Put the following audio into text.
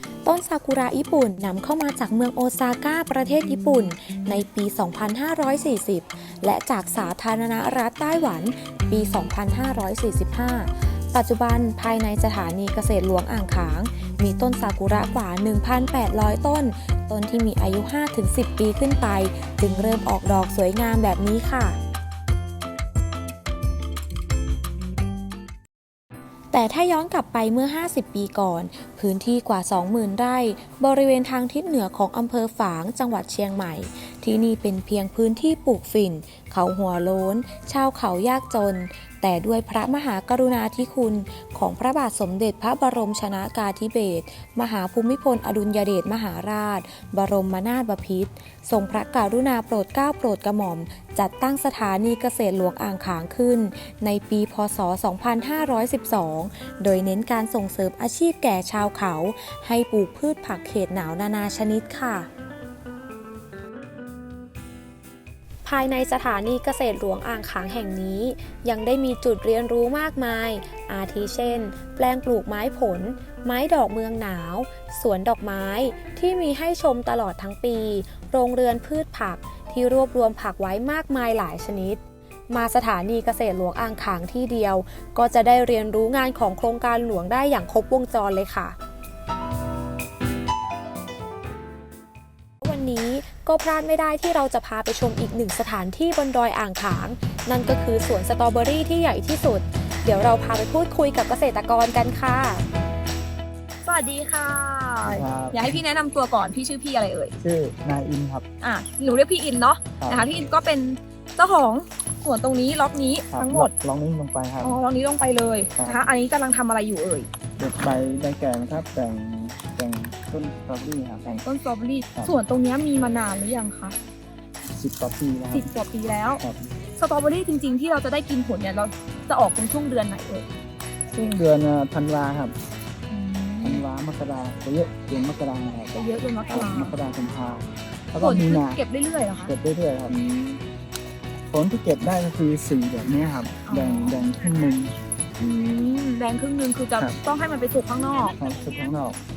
ต้นซากุระญี่ปุ่นนำเข้ามาจากเมืองโอซาก้าประเทศญี่ปุ่น ในปี 2540 และจากสาธารณรัฐไต้หวัน ปี 2545 ปัจจุบันภายในสถานีเกษตรหลวงอ่างขาง มีต้นซากุระกว่า 1,800 ต้น ต้นที่มีอายุ 5-10 ปีขึ้นไป จึงเริ่มออกดอกสวยงามแบบนี้ค่ะ แต่ถ้าย้อนกลับไปเมื่อ 50 ปีก่อน พื้นที่กว่า 20,000 ไร่ บริเวณทางทิศเหนือของอำเภอฝาง จังหวัดเชียงใหม่ ที่นี่เป็นเพียงพื้นที่ปลูกฝิ่น เขาหัวโล้น ชาวเขายากจน แต่ด้วยพระมหากรุณาธิคุณของพระบาทสมเด็จพระบรมชนากาธิเบศรมหาภูมิพลอดุลยเดชมหาราช บรมนาถบพิตรทรงพระกรุณาโปรดเกล้าโปรดกระหม่อม จัดตั้งสถานีเกษตรหลวงอ่างขางขึ้น ในปีพศ 2512 โดยเน้นการส่งเสริมอาชีพแก่ชาวเขา ให้ปลูกพืชผักเขตหนาวนานาชนิดค่ะ ภายในสถานีเกษตรหลวงอ่างขางแห่งนี้ ยังได้มีจุดเรียนรู้มากมาย อาทิเช่น แปลงปลูกไม้ผล ไม้ดอกเมืองหนาว สวนดอกไม้ที่มีให้ชมตลอดทั้งปี โรงเรือนพืชผักที่รวบรวมผักไว้มากมายหลายชนิด มาสถานีเกษตรหลวงอ่างขางที่เดียว ก็จะได้เรียนรู้งานของโครงการหลวงได้อย่างครบวงจรเลยค่ะ วันนี้ ก็พลาดไม่ได้ที่เราจะพาไปชมอีกหนึ่งสถานที่บนดอยอ่างขาง นั่นก็คือสวนสตรอเบอรี่ที่ใหญ่ที่สุด เดี๋ยวเราพาไปพูดคุยกับเกษตรกรกันค่ะ สวัสดีค่ะ ครับอยากให้พี่แนะนำตัวก่อนพี่ชื่อพี่อะไรเอ่ย ชื่อนายอินครับ อะหนูเรียกพี่อินเนาะครับ นะคะพี่อินก็เป็นเจ้าของสวนตรงนี้ล็อกนี้ครับทั้งหมดลองนิ่งลงไปครับ อ๋อล็อกนี้ลงไปเลยครับ นะคะอันนี้กำลังทำอะไรอยู่เอ่ย เด็ดใบใบแก่นะครับแต่งแต่ง ต้นสตรอเบอรี่ครับแต่งต้นสตรอเบอรี่ครับสวนตรงเนี้ยมีมานานหรือยังคะสิบกว่าปีแล้วคสิรับบกว่าปีแล้ว ครับสตรอเบอรี่จริง ๆ ที่เราจะได้กินผลเนี่ยเราจะออกเป็นช่วงเดือนไหนเอ่ยซึ่งเดือนธันวาครับธันวามกราจะเยอะเดือนมกราครับจะเยอะจนมกรามกราคุมภาแล้วผก็ลมีคือนาเก็บเรื่อยๆเหรอคะเก็บเรื่อยๆครับผลที่เก็บได้ก็คือสีแบบนี้ครับอ๋อแดงแดงครึ่งหนึ่งอืมแดงครึ่งหนึงคือจะครับต้องให้มันไปสุกข้างนอกครับสุดข้างนอก